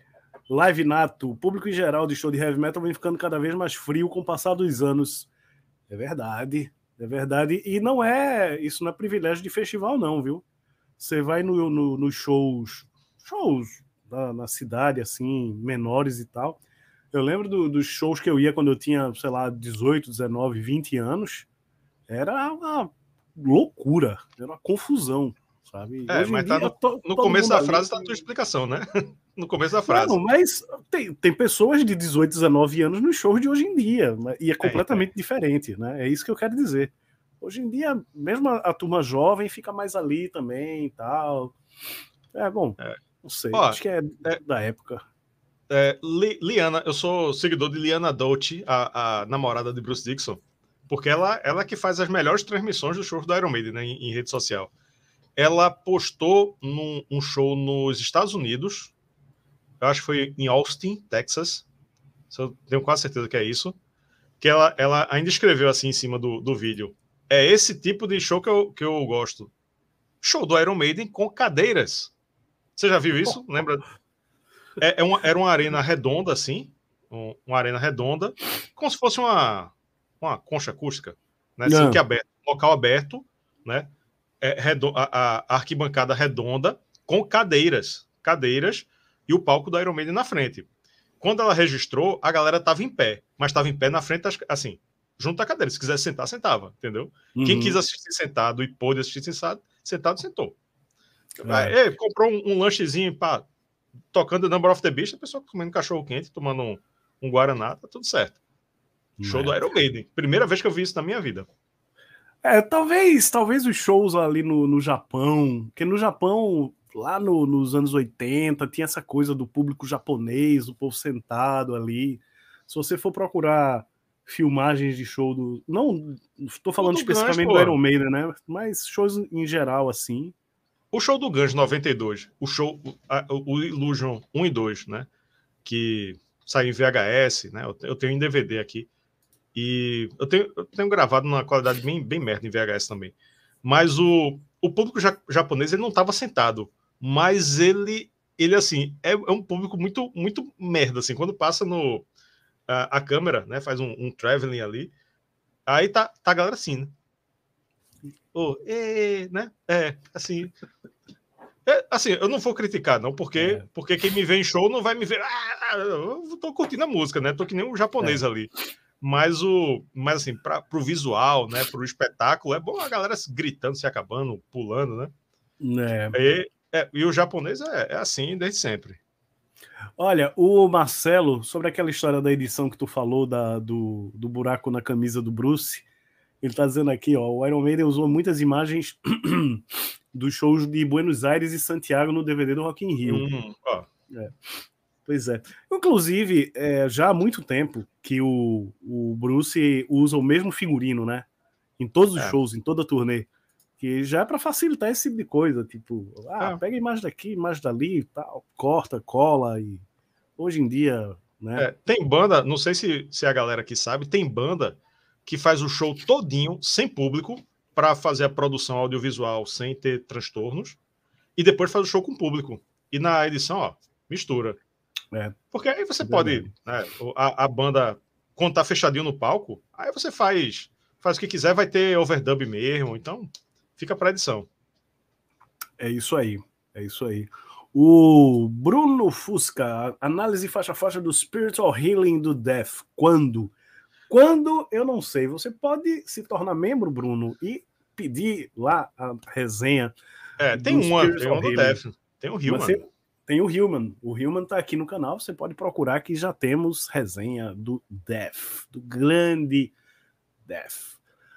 Live Nato, o público em geral de show de heavy metal vem ficando cada vez mais frio com o passar dos anos. É verdade, é verdade. E não é, isso não é privilégio de festival, não, viu? Você vai nos no, no shows, shows da, na cidade, assim, menores e tal. Eu lembro do, dos shows que eu ia quando eu tinha, sei lá, 18, 19, 20 anos. Era uma loucura, era uma confusão, sabe? É, Hoje mas tá no, no começo da frase tá a tua explicação, né? no começo da frase. Não, mas tem, tem pessoas de 18, 19 anos nos shows de hoje em dia, e é, é completamente é, é. diferente, né? É isso que eu quero dizer. Hoje em dia, mesmo a, a turma jovem fica mais ali também e tal. É bom, é. Não sei, Ó, acho que é, é da época. É, Liana, eu sou seguidor de Liana Dolce, a, a, namorada de Bruce Dixon, porque ela, ela que faz as melhores transmissões do show do Iron Maiden né, em, em rede social. Ela postou num, um show nos Estados Unidos, eu acho que foi em Austin, Texas. Eu tenho quase certeza que é isso. Que ela, ela ainda escreveu assim em cima do, do vídeo. É esse tipo de show que eu, que eu gosto. Show do Iron Maiden com cadeiras. Você já viu isso? Lembra? É, é uma, era uma arena redonda, assim. Um, uma arena redonda, como se fosse uma, uma concha acústica. Né? Assim, que aberto, local aberto, né? É, a, a arquibancada redonda com cadeiras. Cadeiras e o palco do Iron Maiden na frente. Quando ela registrou, a galera estava em pé, mas estava em pé na frente, assim, junto à cadeira. Se quisesse sentar, sentava, entendeu? Uhum. Quem quis assistir sentado e pôde assistir sentado, sentado sentou. É. Aí, comprou um, um lanchezinho para tocando Number of the Beast, a pessoa comendo cachorro quente, tomando um, um Guaraná, tá tudo certo. Show é. do Iron Maiden. Primeira vez que eu vi isso na minha vida. É, talvez, talvez os shows ali no, no Japão, porque no Japão lá no, nos anos 80, tinha essa coisa do público japonês, o povo sentado ali. Se você for procurar filmagens de show do. Não estou falando especificamente do Iron Maiden, né? Mas shows em geral, assim. O show do Guns 92, o show, o, o Illusion 1 e 2, né? Que saiu em VHS, né? Eu, tenho em DVD aqui. E eu tenho, eu tenho gravado numa qualidade bem, bem merda em VHS também. Mas o, o público japonês ele não estava sentado mas ele, ele assim, é, é, um público muito, muito merda, assim, quando passa no a, a câmera, né, faz um, um, traveling ali, aí tá, tá a galera assim, né? Oh, e, né? É, assim. É, assim, eu não vou criticar, não, porque, é. porque quem me vê em show não vai me ver. Ah, eu tô curtindo a música, né? Tô que nem um japonês é. ali. Mas o, mas assim, para pro visual, né? Pro espetáculo, é bom a galera gritando, se acabando, pulando, né? É. E, é, e o japonês é, é assim desde sempre. Olha, o Marcelo, sobre aquela história da edição que tu falou da, do, do buraco na camisa do Bruce, ele tá dizendo aqui, ó, o Iron Maiden usou muitas imagens dos shows de Buenos Aires e Santiago no DVD do Rock in Rio. Hum, é. Pois é. Inclusive, é, já há muito tempo que o, o Bruce usa o mesmo figurino, né? Em todos os é. shows, em toda a turnê que já é para facilitar esse tipo de coisa, tipo, ah, é. pega imagem daqui, imagem dali, tal, corta, cola e hoje em dia, né? É, tem banda, não sei se, se a galera aqui sabe, tem banda que faz o show todinho sem público para fazer a produção audiovisual sem ter transtornos e depois faz o show com público. E na edição, ó, mistura. É. Porque aí você é pode, né, a, a banda quando tá fechadinho no palco, aí você faz faz o que quiser, vai ter overdub mesmo, então fica para edição. É isso aí, é isso aí. O Bruno Fusca, análise faixa a faixa do Spiritual Healing do Death. Quando? Quando eu não sei. Você pode se tornar membro, Bruno, e pedir lá a resenha. É, tem uma, tem uma do Death. Tem o Human. Você, tem o Human. O Human tá aqui no canal. Você pode procurar que já temos resenha do Death, do grande Death.